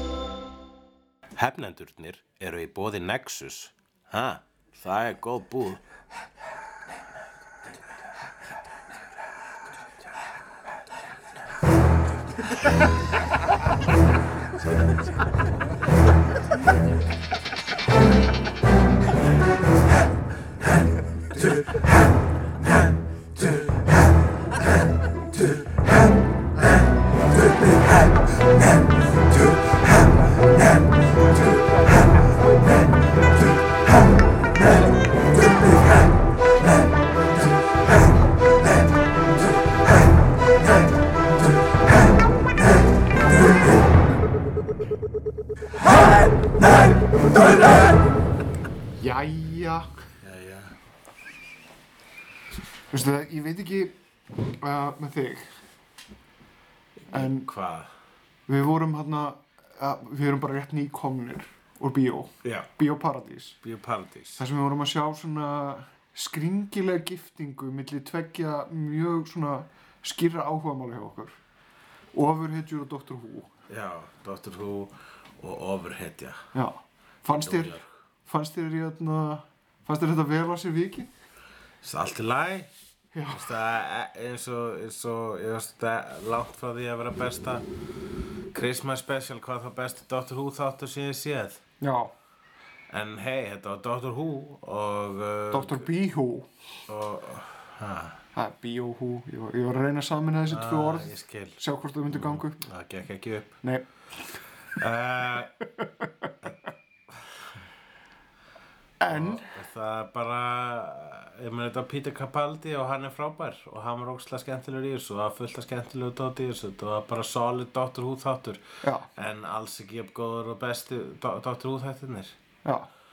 Hefnendurnir eru í bóði Nexus. Ha, það er góð búð. Jæja Jæja. Veistu það, ég veit ekki uh, með þig En Hvað? við vorum hérna uh, Við erum bara rétt nýkomnir úr bíó Já, Bíóparadís Bíoparadís. Þar sem við vorum að sjá svona skringilega giftingu milli tveggja mjög svona skýra áhugamáli hjá okkur Ofurhetjur og Dr. Who Já, Dr. Who og Overhetja. Já, fannst þér fannst þér, hérna, fannst þér þetta vel á sér vikið? Það er allt í lagi. Já. Það er eins og, eins og, ég veist það e- langt frá því að vera besta Christmas special, hvað þá besti Dr. Who þáttur sem ég séð. Já, En hei, þetta var Dr. Who og... Uh, Dr. Bíhú Og, ha, Það er bíóhú, ég var, ég var að reyna að samina þessi tvö ah, orð, ég skil. Mm. sjá hvort þau myndu gangu. Það gekk ekki upp. Nei, Uh, en, Það er bara, ég meina þetta er Peter Capaldi og hann er frábær og hann var ógslag skemmtilegur í þessu og það var fullt af skemmtilegu dótt í þessu þetta var bara solid Dr. Who þáttur já, en alls ekki upp góður og besti Do- Dr. Who þættirnir já,